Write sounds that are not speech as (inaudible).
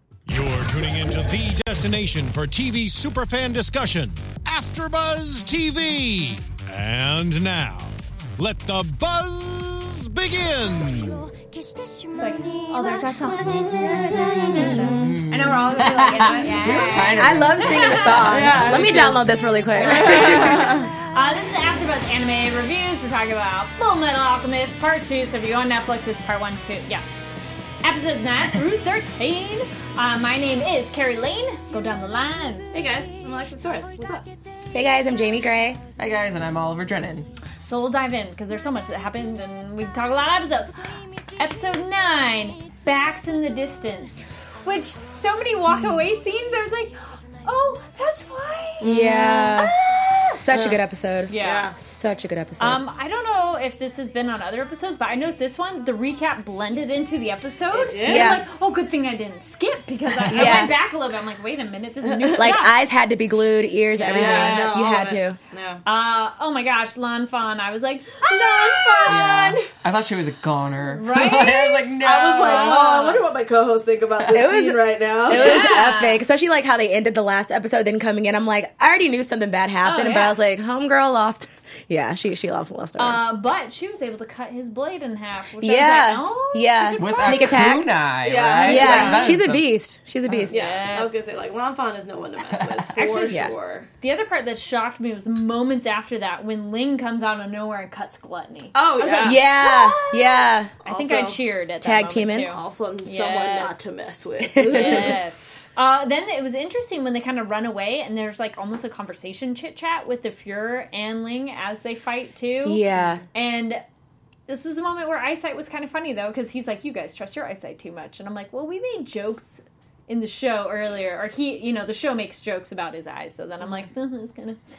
You're tuning into the destination for TV superfan discussion, AfterBuzz TV. And now, let the buzz begin. 消 like, oh, there's that song. え I know we're all gonna be like, yeah. yeah. I love singing the song. Let me download this really quick. Uh, this is AfterBuzz Anime Reviews. We're talking about Full Metal Alchemist Part 2. So if you go on Netflix, it's Part 1, 2. Yeah. Episodes 9 through 13. Uh, my name is Carrie Lane. Go down the line. Hey guys, I'm Alexis Torres. What's up? hey guys, I'm Jamie Gray. Hi guys, and I'm Oliver Drennan. So we'll dive in because there's so much that happened and we talk a lot of episodes. Episode 9 Backs in the Distance. Which so many walk away scenes, I was like, oh, that's why. Ah! Yeah. Such a good episode. yeah. Such a good episode. Um, I don't know if this has been on other episodes, but I noticed this one, the recap blended into the episode. And Yeah. I'm like, oh, good thing I didn't skip because I, I Yeah. went back a little bit. I'm like, wait a minute, this is new like stuff. eyes had to be glued, ears, everything. Yeah. you All had of to. No. Uh, oh my gosh, Lan Fan. I was like, ah! Yeah. I thought she was a goner. (laughs) Right? I was like, no. I was like, oh, I wonder what my co-hosts think about this It was- scene (laughs) right now. It was epic, especially like how they ended the last episode. Then coming in, I'm like, I already knew something bad happened, Oh, but yeah. I was like, homegirl lost. Yeah, she she lost lost her. Uh, but she was able to cut his blade in half. Which yeah, I was like, oh, yeah. With Sneak a attack. kunai, Yeah. right? Like, Yeah, that she's is a beast. She's a beast. yeah, Yes. I was gonna say like Lanfan is no one to mess (laughs) with for Actually, yeah. sure. The other part that shocked me was moments after that when Ling comes out of nowhere and cuts Gluttony. Oh yeah. yeah, yeah. I think I Also- cheered at Tag that moment, teaming. too. Also, I'm someone Yes. not to mess (laughs) with. yes. (laughs) Uh, then it was interesting when they kind of run away, and there's like almost a conversation chit chat with the Fuhrer and Ling as they fight too. Yeah. And this was a moment where eyesight was kind of funny though, because he's like, "You guys trust your eyesight too much," and I'm like, "Well, we made jokes." In the show earlier, or he, you know, the show makes jokes about his eyes. So then I'm like, (laughs) it's kind of,